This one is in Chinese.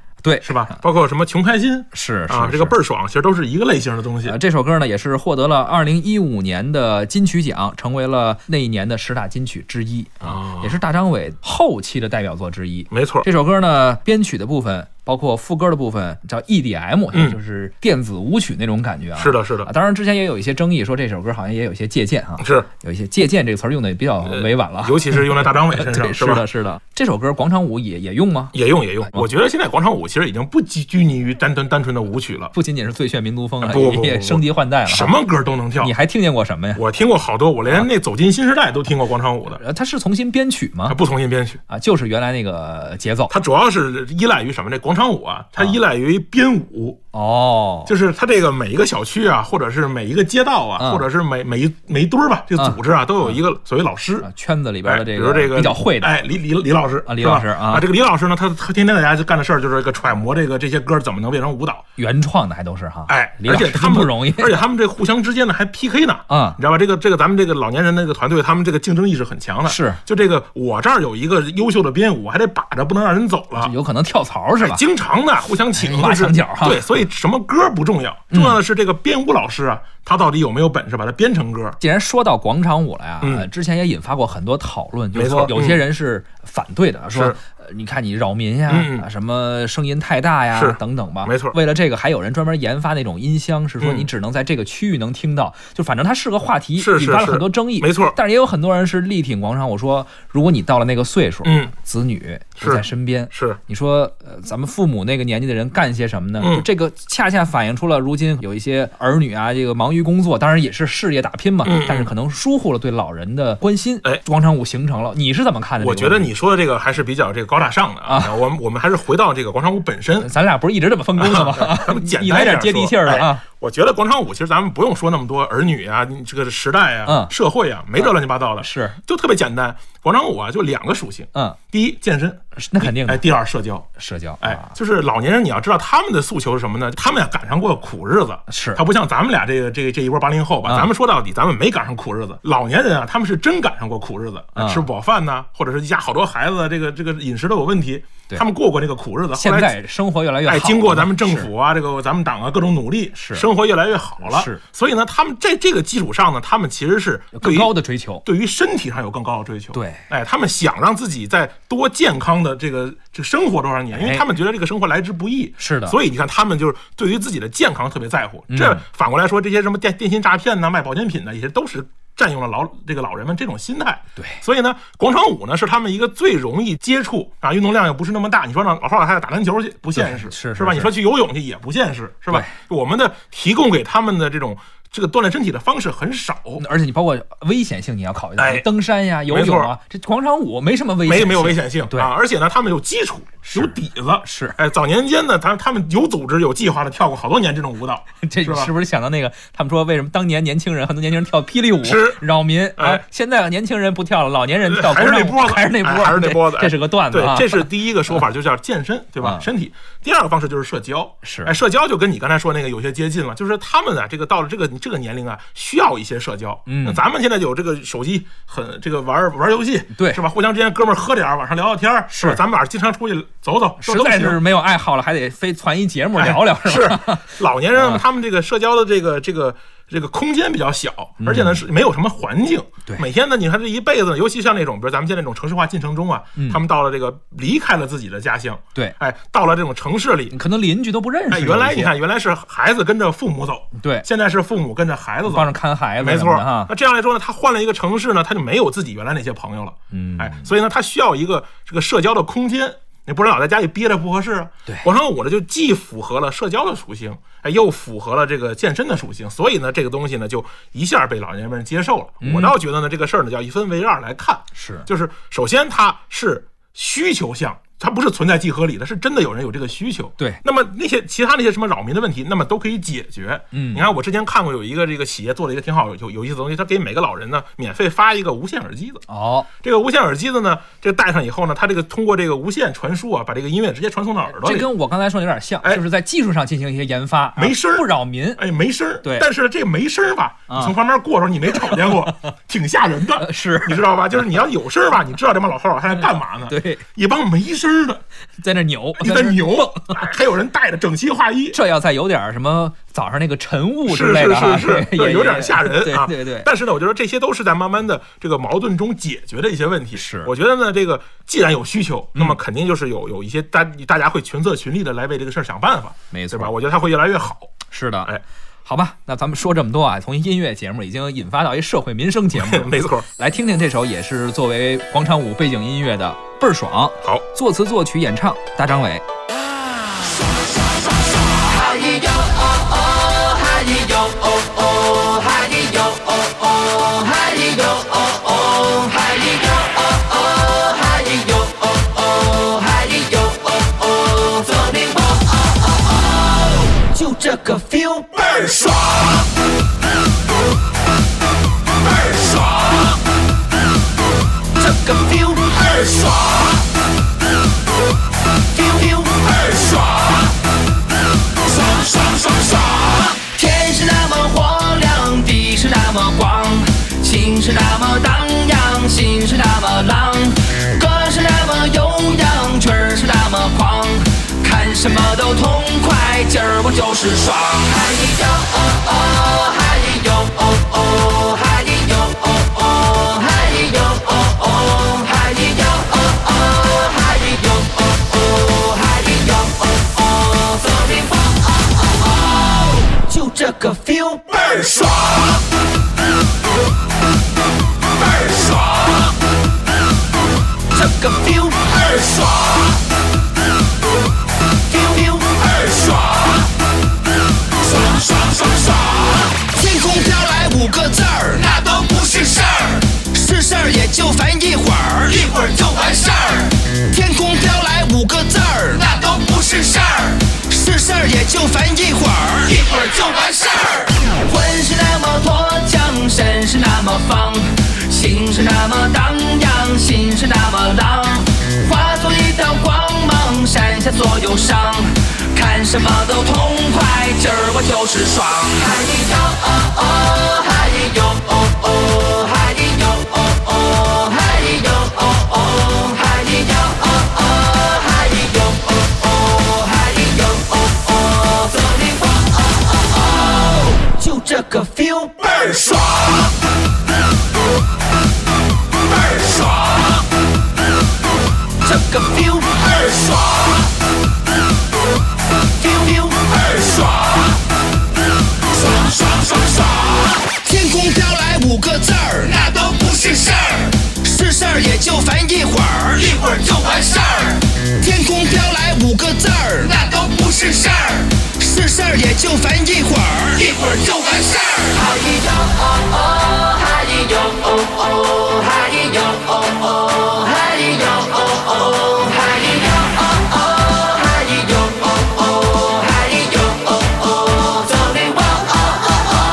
对，是吧？包括什么穷开心是啊，是这是个倍儿爽，其实都是一个类型的东西呃，。这首歌呢也是获得了二零一五年的金曲奖，成为了那一年的十大金曲之一啊哦，也是大张伟后期的代表作之一。没错，这首歌呢，编曲的部分包括副歌的部分叫 E EDM，、嗯就是电子舞曲那种感觉啊。是的，是啊，的，当然之前也有一些争议，说这首歌好像也有一些借鉴啊，是，有一些借鉴这个词儿用的也比较委婉了。尤其是用在大张伟身啊 对，上，是吧？的，是啊的。这首歌广场舞也也用吗？也用也用，我觉得现在广场舞其实已经不拘拘泥于单单单纯的舞曲了，不仅仅是最炫民族风了，啊啊不不不不也升级换代了。什？么歌都能跳你。还听见过什么呀？我听过好多，我连那《走进新时代》都听过广场舞的，呃，它是重新编曲吗它？不重新编曲，啊，就是原来那个节奏。它主要是依赖于什么？这广场舞啊，它依赖于编舞，哦，就是它这个每一个小区啊，或者是每一个街道啊，嗯或者是每每一每一堆儿吧，这个组织啊，都有一个所谓老师啊，圈子里边哎，的这比如这个比较会的，哎，李李李老师啊李是吧老师啊这个李老师呢，他他天天在家就干的事儿就是这个揣摩这个这些歌怎么能变成舞蹈，原创的还都是哈。哎，李而老且师他真们不容易。而且他们这互相之间呢还 PK 呢，啊你知道吧？这个这个咱们这个老年人那个团队，他们这个竞争意识很强的，是就这个我这儿有一个优秀的编舞，我还得把着，不能让人走了。有可能跳槽是吧？经常的互相请，挖墙角哈哎嗯对，所以什么歌不重要，重要的是这个编舞老师啊，他到底有没有本事把它编成歌？既然说到广场舞了呀，嗯呃之前也引发过很多讨论，就是说没错嗯有些人是反对的，说是呃你看你扰民呀，嗯嗯啊什么声音太大是呀，等等吧。没错为了这个，还有人专门研发那种音箱，是说嗯你只能在这个区域能听到，就反正它是个话题，是是引发了是很多争议。没错但是也有很多人是力挺广场舞，说如果你到了那个岁数，嗯，子女不是在身边，是你说，呃，咱们父母那个年纪的人干些什么呢？嗯就这个恰恰反映出了如今有一些儿女啊，这个忙于工作，当然也是事业打拼嘛，嗯嗯但是可能疏忽了对老人的关心。哎广场舞形成了，你是怎么看的？我觉得，你说的这个还是比较这个高大上的啊。我们我们还是回到这个广场舞本身，咱俩不 是一直这么分工 的吗？咱们简单你来点说接地气儿的啊。哎我觉得广场舞其实咱们不用说那么多儿女啊，你这个时代啊、嗯社会啊，没这乱七八糟的，是，就特别简单。广场舞啊，就两个属性，嗯，第一健身，是那肯定哎，的，第二社交。社交，哎啊，就是老年人，你要知道他们的诉求是什么呢？他们呀赶上过苦日子，是他不像咱们俩这个这个这一波八零后吧？嗯咱们说到底，咱们没赶上苦日子。老年人啊，他们是真赶上过苦日子，嗯吃不饱饭呐，或者是一家好多孩子，啊这个这个饮食都有问题，对他们过过那个苦日子。后现来在生活越来越好哎，了嘛，经过咱们政是府啊，这个咱们党啊各种努力，是生活越来越好了。是，所以呢，他们在这个基础上呢，他们其实是有对更于高的追求，对于身体上有更高的追求。对哎，他们想让自己在多健康的这个这个生活多少年，因哎为他们觉得这个生活来之不易。是的嗯所以你看，他们就是对于自己的健康特别在乎。这反过来说，这些什么电电信诈骗呐、卖保健品呐，也都是。占用了老这个老人们这种心态，对所以呢，广场舞呢是他们一个最容易接触啊，运动量又不是那么大。你说让老头老太太打篮球去不现实，对是吧？是你说去游泳去也不现实，是吧？我们的提供给他们的这种这个锻炼身体的方式很少，而且你包括危险性，你要考虑到哎登山呀、游没错泳啊，这广场舞没什么危险没性，没有危险性，对啊，而且呢，他们有基础，是有底子，是哎，早年间呢，他他们有组织、有计划的跳过好多年这种舞蹈， 这是吧是不是想到那个？他们说为什么当年年轻人很多年轻人跳霹雳舞是扰民啊哎？现在年轻人不跳了，老年人跳还是那波波子，还是那哎波，还是那波子这这是个段子对啊，。这是第一个说法，就叫健身，对吧啊？身体。第二个方式就是社交，是哎，社交就跟你刚才说那个有些接近了，就是他们啊，这个到了这个这个年龄啊，需要一些社交。嗯那咱们现在有这个手机，很这个玩玩游戏，对是吧？互相之间哥们儿喝点儿，晚上聊聊天儿，是吧咱们晚上经常出去走走，都实都在行是没有爱好了，还得非传一节目聊聊， 是吧？是老年啊人他们这个社交的这个这个这个空间比较小，而且呢是没有什么环境。嗯对每天呢，你看这一辈子，尤其像那种，比如咱们现在这种城市化进程中啊，嗯他们到了这个离开了自己的家乡，对哎，到了这种城市里，你可能邻居都不认哎，识。原嗯来有一你些嗯看，原来是孩子跟着父母走，对，现在是父母跟着孩子走帮。着看孩子没什错么的哈，那这样来说呢，他换了一个城市呢，他就没有自己原来那些朋友了。嗯哎，所以呢，他需要一个这个社交的空间。你不能老在家里憋着不合适啊。对广场舞呢就既符合了社交的属性，哎，又符合了这个健身的属性，所以呢，这个东西呢就一下被老年人接受了。嗯我倒觉得呢，这个事儿呢要一分为二来看，是就是首先它是需求项，它不是存在即合理的，是真的有人有这个需求。对，那么那些其他那些什么扰民的问题，那么都可以解决。嗯你看我之前看过有一个这个企业做了一个挺好有有意思的东西，他给每个老人呢免费发一个无线耳机子。哦，这个无线耳机子呢，这个戴上以后呢，它这个通过这个无线传输啊，把这个音乐直接传送到耳朵这里，跟我刚才说的有点像，哎就是在技术上进行一些研发，啊没声儿不扰民。哎没声儿。对但是这个没声儿吧，啊你从旁边过的时候你没瞅见过，挺吓人的呃。 是，你知道吧？就是你要有声儿吧，你知道这帮老头老太太干嘛呢？ 对，一帮没声儿的，在那扭，你在牛，哎还有人戴着整齐划 一，这要再有点什么早上那个晨雾之是类是的哈，是 是，也对，也有点吓人啊。对对对，但是呢，我觉得这些都是在慢慢的这个矛盾中解决的一些问题。是嗯我觉得呢，这个既然有需求，那么肯定就是有有一些大大家会群策群力的来为这个事儿想办法，没对错吧？，我觉得它会越来越好。是的，哎，好吧，那咱们说这么多啊，从音乐节目已经引发到一社会民生节目了， 没错，来听听这首也是作为广场舞背景音乐的《倍儿爽》，好。作词作曲演唱大张伟。嗨哟哦哦，嗨哟哦哦，嗨哟哦哦，嗨哟哦哦，嗨哟哦哦，嗨哟哦哦，嗨哟哦哦，走你我哦哦哦，就这个 feel 倍儿爽，倍儿爽，这个 feel 倍儿爽，feel feel 倍儿爽。爽爽爽爽！天是那么荒凉，地是那么广，情是那么荡漾，心是那么浪，歌是那么悠扬，曲儿是那么狂，看什么都痛快，今儿我就是爽！嗨哟哦哦，嗨哟哦哦，嗨哟哦哦，嗨哟哦哦，嗨哟哦哦，嗨哟哦哦，嗨哟哦哦，走你我。就这个 feel 倍儿爽，倍儿爽，这个 feel 倍儿爽，feel feel 倍儿爽。爽爽爽爽！天空飘来五个字儿，那都不是事儿，是事儿也就烦一会儿，一会儿就完事儿。天空飘来五个字儿，那都不是事儿，是事儿也就烦一会儿，一会儿就完事儿。魂是那么脱缰，身是那么放，心是那么荡漾，心是那么浪，化作一道光芒，闪下所有伤。看什么都痛快，今儿我就是爽！嗨哟哦哦，嗨哟哦哦，嗨哟哦哦，嗨哟哦哦，嗨哟哦哦，嗨哟哦哦，嗨哟哦哦，走你我哦哦哦，就这个 feel 倍儿爽，倍儿爽，这个 feel 倍儿爽。feel feel 倍儿爽，爽爽爽爽！天空飘来五个字儿，那都不是事儿，是事儿也就烦一会儿，一会儿就完事儿。天空飘来五个字儿，那都不是事儿，是事儿也就烦一会儿，一会儿就完事儿。嗨哟哦哦，嗨哟哦哦，嗨哟哦哦，嗨哟哦哦，嗨哟哦哦，嗨哟哦哦，嗨哟哦哦，走你我哦哦哦，